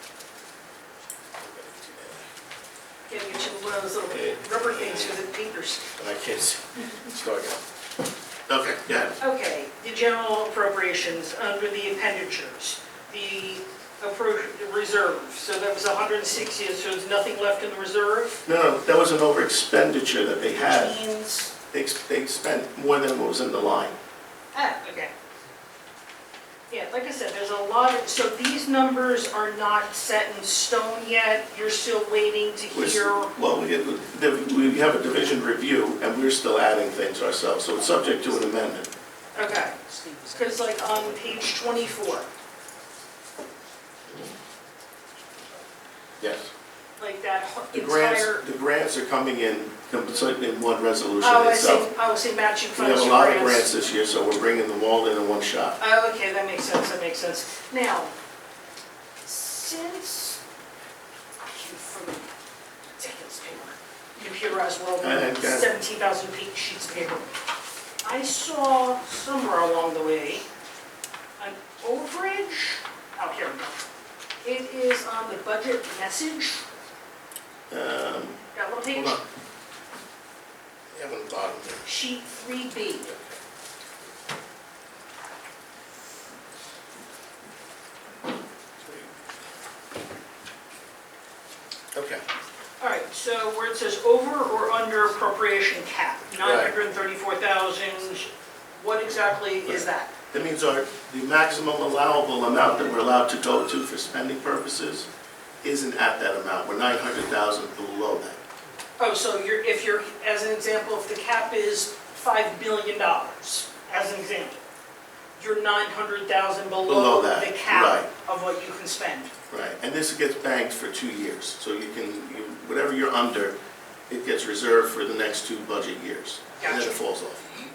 gotta get you one of those Okay. little rubber things for the fingers. My kids, it's going on. Okay, yeah, Okay, the general appropriations under the appenditures, the appro- the reserve, so that was 160, so there's nothing left in the reserve? no, that was an over expenditure that they had. Means- They ex- they spent more than what was in the line. Ah, okay. Yeah, like I said, there's a lot of, so these numbers are not set in stone yet, you're still waiting to We're s- hear? Well, we get- the- we have a division review, and we're still adding things ourselves, so it's subject to an amendment. Okay, because like on page 24, Yes. like that hu- The grants, entire... the grants are coming in completely in one resolution Oh, I see, itself. oh, I see matching We funds have a for lot of grants this year, so we're bringing them all in in one shot. Oh, okay, that makes sense, that makes sense. Now, since, shoot, from ridiculous paper, computerized world, I- I got it. 17,000 page sheets of paper, I saw somewhere along the way, an overage, oh, here we go. It is on the budget message, Um, that little Hold page, on. You have it on the bottom there. sheet 3B. Okay, All right, so where it says over or under appropriation cap, Right. 934,000, what exactly is that? that means our, the maximum allowable amount that we're allowed to go to for spending purposes isn't at that amount, we're nine hundred thousand below that. Oh, so you're, if you're, as an example, if the cap is $5 billion, as an example, you're 900,000 below Below that, the cap right. of what you can spend. Right, and this gets banked for two years, so you can, you- whatever you're under, it gets reserved for the next two budget years. And then it Gotcha. falls off.